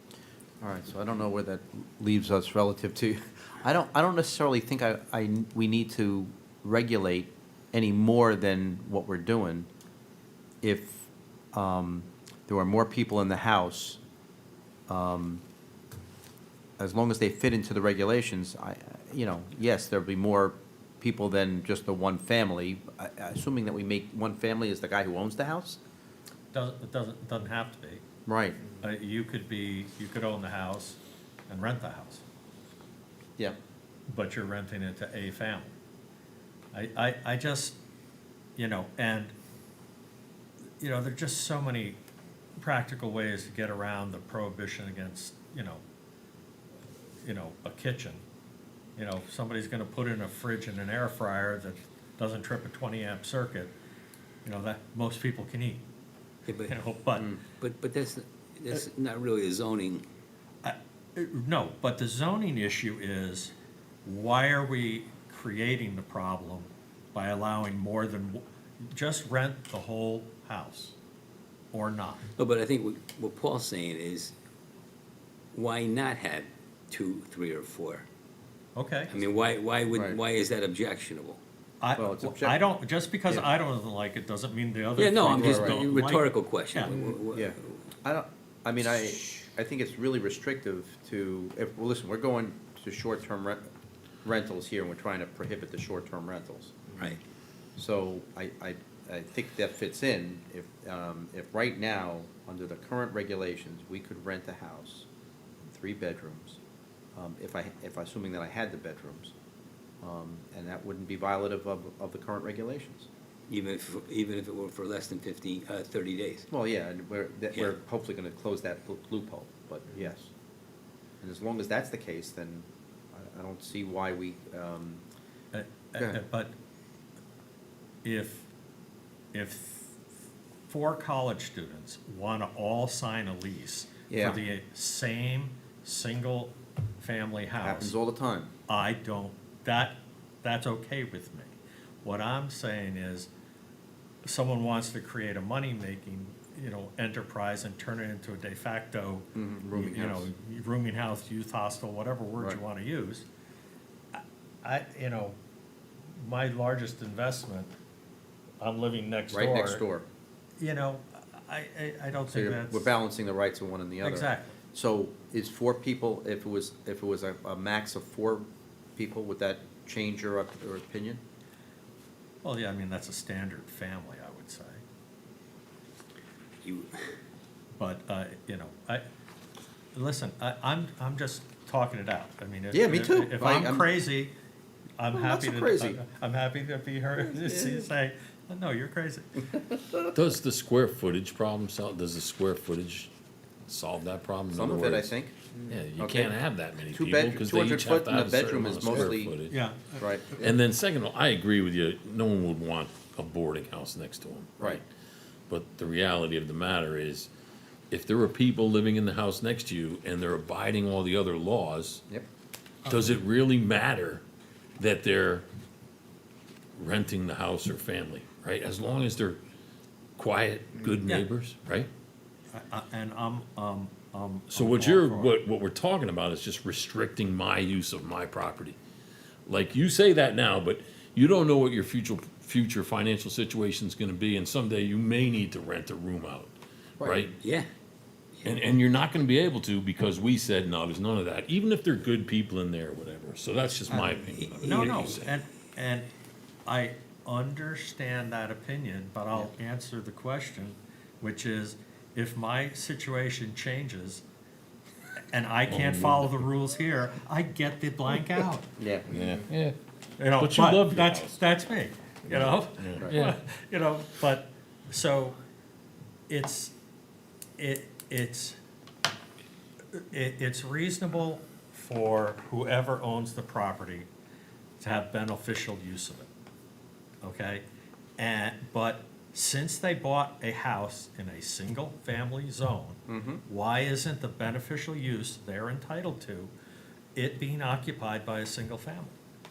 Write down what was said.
All right, so I don't know where that leaves us relative to, I don't, I don't necessarily think I, I, we need to regulate any more than what we're doing. If, um, there are more people in the house, um, as long as they fit into the regulations, I, you know, yes, there'll be more people than just the one family, I- assuming that we make, one family is the guy who owns the house? Doesn't, it doesn't, doesn't have to be. Right, Uh, you could be, you could own the house and rent the house, yeah, but you're renting it to a family. I, I, I just, you know, and, you know, there are just so many practical ways to get around the prohibition against, you know, you know, a kitchen. You know, if somebody's gonna put in a fridge and an air fryer that doesn't trip a twenty amp circuit, you know, that most people can eat, Yeah, you but, know, but but, but that's, that's not really a zoning, Uh, No, but the zoning issue is, why are we creating the problem by allowing more than, w- just rent the whole house or not? No, but I think what- what Paul's saying is, why not have two, three, or four? Okay, I mean, why, why Right. would, why is that objectionable? I, Well, it's object- I don't, just because Yeah. I don't like it doesn't mean the other. Yeah, no, three I'm just, don't like it. rhetorical question. Yeah. Wh- wh- Yeah, I don't, I mean, I, I think it's really restrictive to, if, well, listen, we're going to short-term rent, rentals here, and we're trying to prohibit the short-term rentals. Right, So I, I, I think that fits in, if, um, if right now, under the current regulations, we could rent a house, three bedrooms, um, if I, if assuming that I had the bedrooms, um, and that wouldn't be violative of, of the current regulations. even if, even if it were for less than fifty, uh, thirty days. Well, yeah, and we're, that, Yeah. we're hopefully gonna close that lo- loophole, but yes. And as long as that's the case, then I, I don't see why we, um, Uh, uh, Go ahead. But if, if four college students want to all sign a lease Yeah. for the same single-family house, happens all the time. I don't, that, that's okay with me. What I'm saying is, someone wants to create a money-making, you know, enterprise and turn it into a de facto, Mhm, rooming you know, rooming house, youth hostel, whatever word you Right. want to use. I- I, you know, my largest investment, I'm living next door. Right next door. You know, I, I, I don't So think you're, that's. we're balancing the rights of one and the other. Exactly. So is four people, if it was, if it was a, a max of four people, would that change your, op- your opinion? Well, yeah, I mean, that's a standard family, I would say. You, But, uh, you know, I, listen, I, I'm, I'm just talking it out. I mean, if. Yeah, me if- too. If I- I'm I'm- crazy, I'm I'm not happy so to. uh, crazy. I'm happy to be heard, to see- say, no, you're crazy. Does the square footage problem solve, does the square footage solve that problem? In Some other of it, I words, think, Yeah, you Okay. can't have that many Two people, bedroom- because they 200 each have foot to in a have a certain bedroom is amount of square mostly- footage. Yeah. right? And then second, of all, I agree with you, no one would want a boarding house next to them. Right. But the reality of the matter is, if there are people living in the house next to you and they're abiding all the other laws, Yep, does it really matter that they're renting the house or family, right? As long as they're quiet, good Yeah. neighbors, right? I- I- uh, And I'm, um, um. So I'm what all you're, for it. what, what we're talking about is just restricting my use of my property. Like, you say that now, but you don't know what your future, future financial situation's gonna be, and someday you may need to rent a room out, right? yeah, And, and you're not gonna be able to because we said, no, there's none of that, even if they're good people in there, or whatever. So that's just my opinion. of it. Uh, No, What no, you say. and, and I understand that opinion, but I'll answer the question, which is, if my situation changes and I Oh, can't follow the rules here, I get the blank out, yeah. Yeah, yeah. you know, But you love but your that's, house. that's me, you know? Right. Yeah. You know, but, so, it's, it, it's, it, it's reasonable for whoever owns the property to have beneficial use of it, okay? And, but since they bought a house in a single-family Mm-hmm. zone, Mm-hmm. why isn't the beneficial use they're entitled to it being occupied by a single family?